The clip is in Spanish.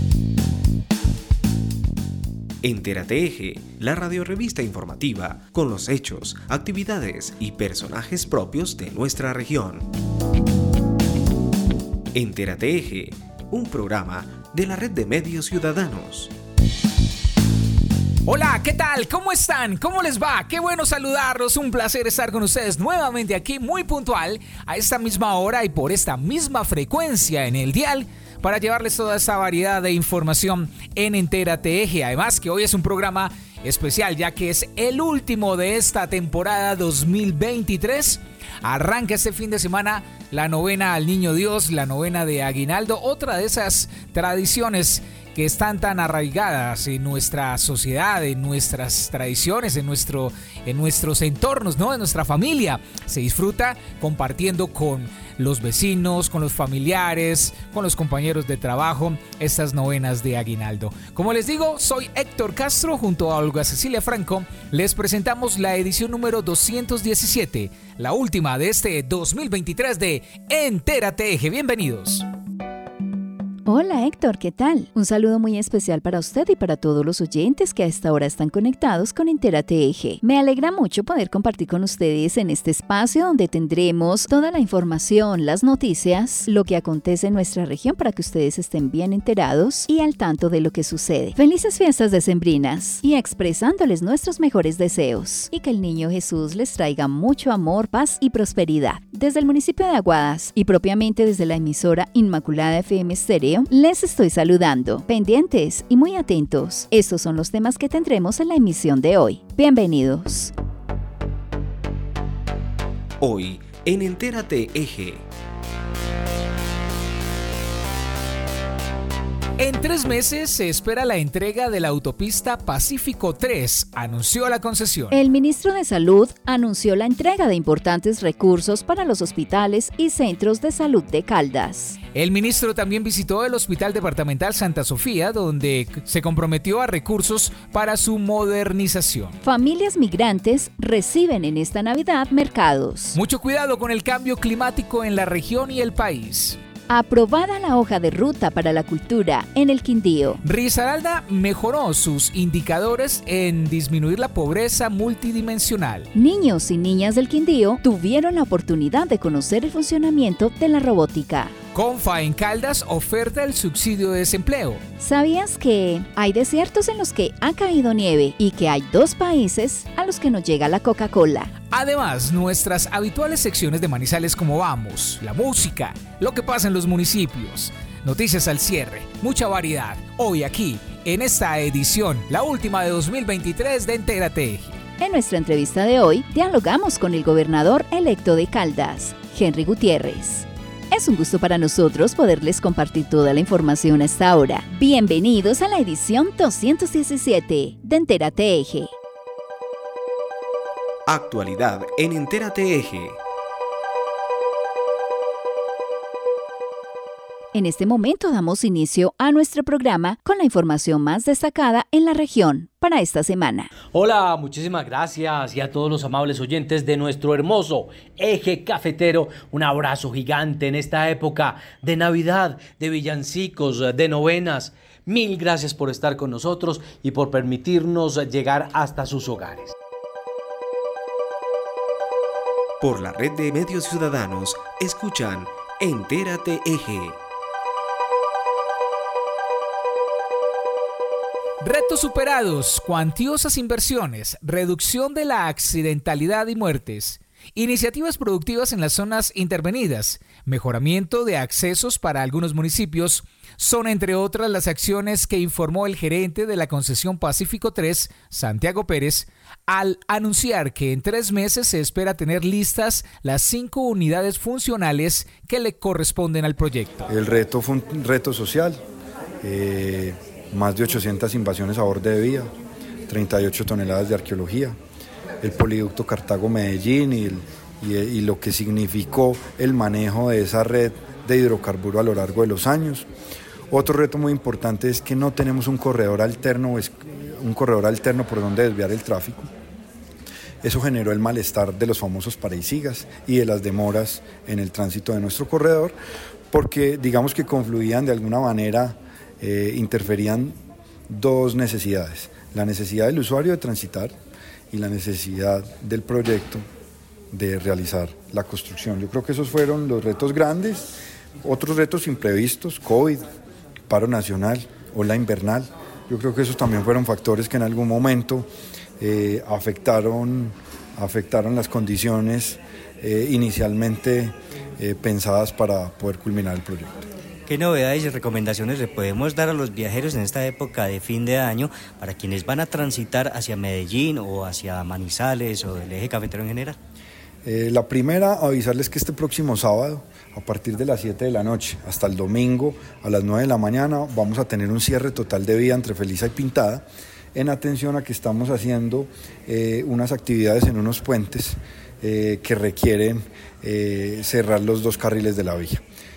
Entérate Eje, la radiorevista informativa con los hechos, actividades y personajes propios de nuestra región. Entérate Eje, un programa de la red de medios ciudadanos. Hola, ¿qué tal? ¿Cómo están? ¿Cómo les va? Qué bueno saludarlos, un placer estar con ustedes nuevamente aquí muy puntual a esta misma hora y por esta misma frecuencia en el dial para llevarles toda esa variedad de información en Entera Eje. Además que hoy es un programa especial ya que es el último de esta temporada 2023. Arranca este fin de semana la novena al Niño Dios, la novena de Aguinaldo, otra de esas tradiciones que están tan arraigadas en nuestra sociedad, en nuestras tradiciones, en, nuestro, en nuestros entornos, ¿no? en nuestra familia. Se disfruta compartiendo con los vecinos, con los familiares, con los compañeros de trabajo, estas novenas de Aguinaldo. Como les digo, soy Héctor Castro junto a Olga Cecilia Franco. Les presentamos la edición número 217, la última de este 2023 de Entérate Eje. Bienvenidos. Hola Héctor, ¿qué tal? Un saludo muy especial para usted y para todos los oyentes que a esta hora están conectados con Entérate Eje. Me alegra mucho poder compartir con ustedes en este espacio donde tendremos toda la información, las noticias, lo que acontece en nuestra región para que ustedes estén bien enterados y al tanto de lo que sucede. Felices fiestas decembrinas y expresándoles nuestros mejores deseos y que el niño Jesús les traiga mucho amor, paz y prosperidad. Desde el municipio de Aguadas y propiamente desde la emisora Inmaculada FM Stereo, les estoy saludando. Pendientes y muy atentos. Estos son los temas que tendremos en la emisión de hoy. Bienvenidos. Hoy en Entérate Eje. En tres meses se espera la entrega de la autopista Pacífico 3, anunció la concesión. El ministro de Salud anunció la entrega de importantes recursos para los hospitales y centros de salud de Caldas. El ministro también visitó el Hospital Departamental Santa Sofía, donde se comprometió a recursos para su modernización. Familias migrantes reciben en esta Navidad mercados. Mucho cuidado con el cambio climático en la región y el país aprobada la hoja de ruta para la cultura en el Quindío. Risaralda mejoró sus indicadores en disminuir la pobreza multidimensional. Niños y niñas del Quindío tuvieron la oportunidad de conocer el funcionamiento de la robótica. Confa en Caldas oferta el subsidio de desempleo. ¿Sabías que hay desiertos en los que ha caído nieve y que hay dos países a los que no llega la Coca-Cola? Además, nuestras habituales secciones de Manizales como Vamos, la música, lo que pasa en los municipios, noticias al cierre, mucha variedad. Hoy aquí, en esta edición, la última de 2023 de Entérate. En nuestra entrevista de hoy, dialogamos con el gobernador electo de Caldas, Henry Gutiérrez. Es un gusto para nosotros poderles compartir toda la información hasta ahora. Bienvenidos a la edición 217 de Entérate Eje. Actualidad en Entérate Eje. En este momento damos inicio a nuestro programa con la información más destacada en la región para esta semana. Hola, muchísimas gracias y a todos los amables oyentes de nuestro hermoso eje cafetero. Un abrazo gigante en esta época de Navidad, de villancicos, de novenas. Mil gracias por estar con nosotros y por permitirnos llegar hasta sus hogares. Por la red de medios ciudadanos, escuchan Entérate Eje. Superados, cuantiosas inversiones, reducción de la accidentalidad y muertes, iniciativas productivas en las zonas intervenidas, mejoramiento de accesos para algunos municipios, son entre otras las acciones que informó el gerente de la concesión Pacífico 3, Santiago Pérez, al anunciar que en tres meses se espera tener listas las cinco unidades funcionales que le corresponden al proyecto. El reto fue un reto social. Eh, más de 800 invasiones a borde de vía, 38 toneladas de arqueología, el poliducto Cartago-Medellín y, y, lo que significó el manejo de esa red de hidrocarburo a lo largo de los años. Otro reto muy importante es que no tenemos un corredor alterno, un corredor alterno por donde desviar el tráfico. Eso generó el malestar de los famosos paraisigas y de las demoras en el tránsito de nuestro corredor, porque digamos que confluían de alguna manera, eh, interferían dos necesidades, la necesidad del usuario de transitar y la necesidad del proyecto de realizar la construcción. Yo creo que esos fueron los retos grandes, otros retos imprevistos, COVID, paro nacional, ola invernal. Yo creo que esos también fueron factores que en algún momento eh, afectaron, afectaron las condiciones eh, inicialmente pensadas para poder culminar el proyecto. ¿Qué novedades y recomendaciones le podemos dar a los viajeros en esta época de fin de año para quienes van a transitar hacia Medellín o hacia Manizales o el eje cafetero en general? Eh, la primera, avisarles que este próximo sábado, a partir de las 7 de la noche hasta el domingo a las 9 de la mañana, vamos a tener un cierre total de vía entre Felisa y Pintada, en atención a que estamos haciendo eh, unas actividades en unos puentes eh, que requieren cerrar los dos carriles de la vía.